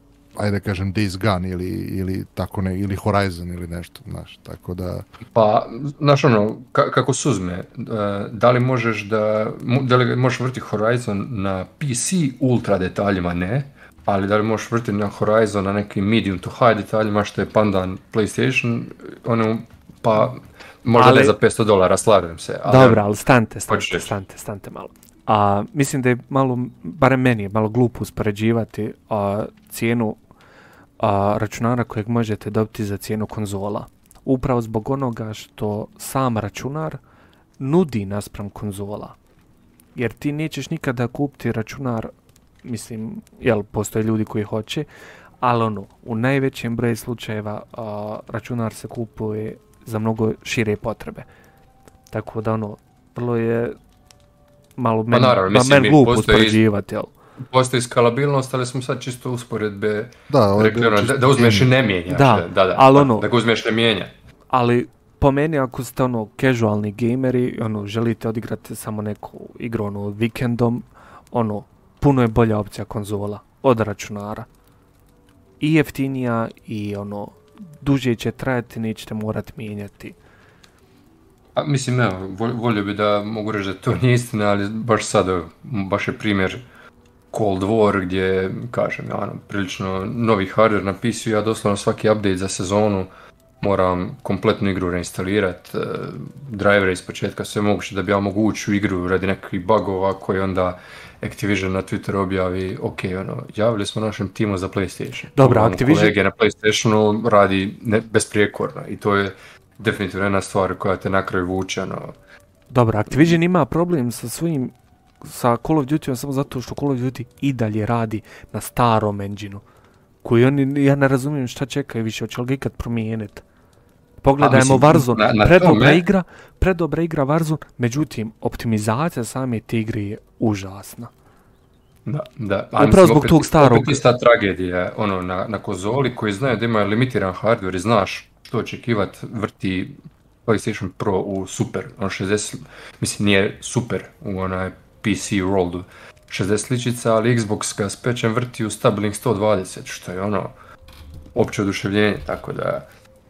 ajde da kažem Days Gone ili, ili tako ne, ili Horizon ili nešto, znaš, tako da Pa, znaš ono, ka- kako suzme, e, da li možeš da, da li možeš vrti Horizon na PC ultra detaljima, ne, ali da li možeš vrti na Horizon na nekim medium to high detaljima, što je pandan PlayStation, ono, pa možda Ali- ne za 500 dolara, slažem se. Ali, Dobro, ali stante, stante, reći? stante, stante malo. A, mislim da je malo, barem meni je malo glupo uspoređivati a, cijenu a, računara kojeg možete dobiti za cijenu konzola. Upravo zbog onoga što sam računar nudi naspram konzola. Jer ti nećeš nikada kupiti računar, mislim, jel, postoje ljudi koji hoće, ali ono, u najvećem broju slučajeva a, računar se kupuje za mnogo šire potrebe. Tako da ono, vrlo je malo meni, naravno, ma mislim, meni glupo uspoređivati, jel? Postoji skalabilnost, ali smo sad čisto usporedbe da, rekli ono, da, da uzmeš i ne mijenjaš. Da, da, da, ali da, ono- da ga uzmeš ne mijenja. Ali po meni ako ste ono casualni gameri, ono želite odigrati samo neku igru ono vikendom, ono puno je bolja opcija konzola od računara. I jeftinija i ono duže će trajati, nećete morati mijenjati. A, mislim, evo, vol- volio bi da mogu reći da to nije istina, ali baš sad, baš je primjer Cold War gdje, kažem, ja, ono, prilično novi hardware na PC-u, ja doslovno svaki update za sezonu moram kompletnu igru reinstalirati, drivere iz početka, sve moguće da bi ja mogu ući u igru radi nekakvih bugova koje onda Activision na Twitter objavi, ok, ono, javili smo našem timu za PlayStation. Dobro, Pogledamo Activision- Kolege na PlayStationu radi ne, besprijekorno i to je definitivno jedna stvar koja te na kraju vuče, ono, Dobro, Activision ima problem sa svojim sa Call of Duty samo zato što Call of Duty i dalje radi na starom engineu. Koji oni, ja ne razumijem šta čekaju više, hoće li ga ikad promijeniti. Pogledajmo mislim, Warzone, na- na predobra tome- igra, predobra igra Warzone, međutim, optimizacija same te igre je užasna. Da, da. Upravo mislim, zbog opet- tog starog- Opet ista tragedija, ono, na, na konzoli koji znaju da imaju limitiran hardware i znaš što očekivat, vrti PlayStation Pro u super, ono 60, mislim nije super u onaj PC worldu, 60 sličica, ali Xbox ga s vrti u stabilnih 120, što je ono, opće oduševljenje, tako da...